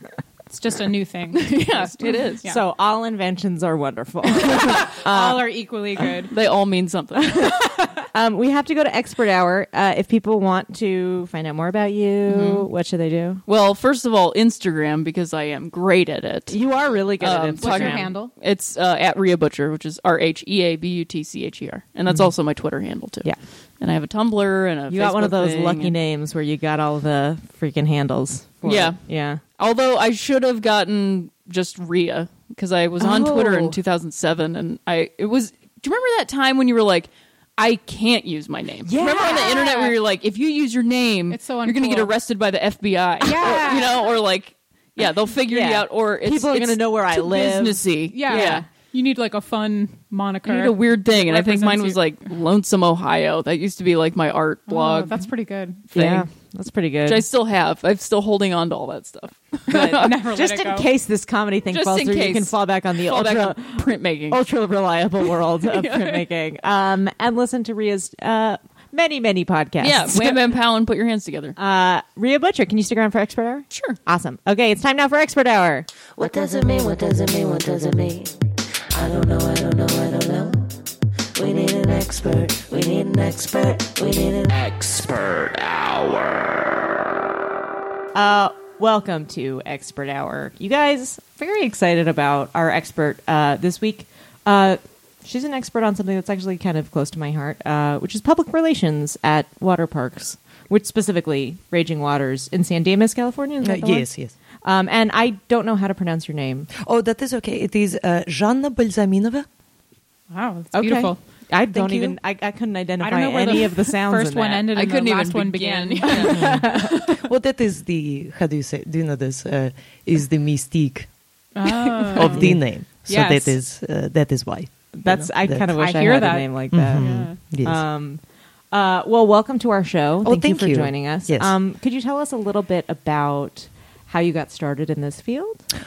it's just a new thing. yeah, it is. uh, Yeah. So all inventions are wonderful. all are equally good. They all mean something. um, we have to go to expert hour. Uh, if people want to find out more about you, what should they do? well, first of all, Instagram because I am great at it. You are really good at Um, Instagram. What's your handle? It's uh, at Rhea Butcher, which is R H E A B U T C H E R, and that's also my Twitter handle too. Mm-hmm. Yeah. and I have a Tumblr and a. You got one of Facebook those thing, lucky and- names where you got all the freaking handles. for Yeah. it. yeah. Although I should have gotten just Rhea because I was on Oh. Twitter in 2007, and I it was. Do you remember that time when you were like? I can't use my name. Remember on the internet where you're like, if you use your name, It's so you're going to get uncool. arrested by the FBI. Yeah. Or, you know, or like, yeah, they'll figure you Yeah. out. Or it's, People are it's gonna know where I too live. Businessy. Yeah. You need like a fun moniker. I did a weird thing, and I think mine represents was you. like Lonesome Ohio. That used to be like my art Oh, blog that's pretty good. thing, Yeah. That's pretty good. which I still have. I'm still holding on to all that stuff. Never Just let it in go. case this comedy thing Just falls in through, you case. can fall back on the All that ultra printmaking. ultra reliable world of printmaking. Um, and listen to Ria's uh, many, many podcasts. yeah, wham bam pow and put your hands together. Uh, Ria Butcher, can you stick around for Expert Hour? Sure. Awesome. Okay, it's time now for Expert Hour. What does it mean? What does it mean? What does it mean? I don't know, I don't know, I don't know. We need an expert. We need an expert. We need an Expert Uh, Welcome to Expert Hour. You guys, very excited about our expert uh, this week. Uh, she's an expert on something that's actually kind of close to my heart, uh, which is public relations at water parks, which specifically Raging Waters in San Dimas, California. Is that the one? yes, yes. Um, and I don't know how to pronounce your name. Oh, that is okay. It is uh, Жанна Бальзаминова. Wow, that's Okay. beautiful. I don't you. even. I, I couldn't identify I don't know where any the of the sounds. First in one that. ended. I and couldn't the even last one begin. began. Well, that is the how do you say? Do you know this? Uh, is the mystique of the name. So Ah. Yes. that is uh, that is why. That's. I That's- kind of wish I, I hear had that. Mm-hmm. a name like that. Yes. Ah. Um, uh, well, welcome to our show. Oh, you thank for you. joining us. Yes. Um, could you tell us a little bit about how you got started in this field?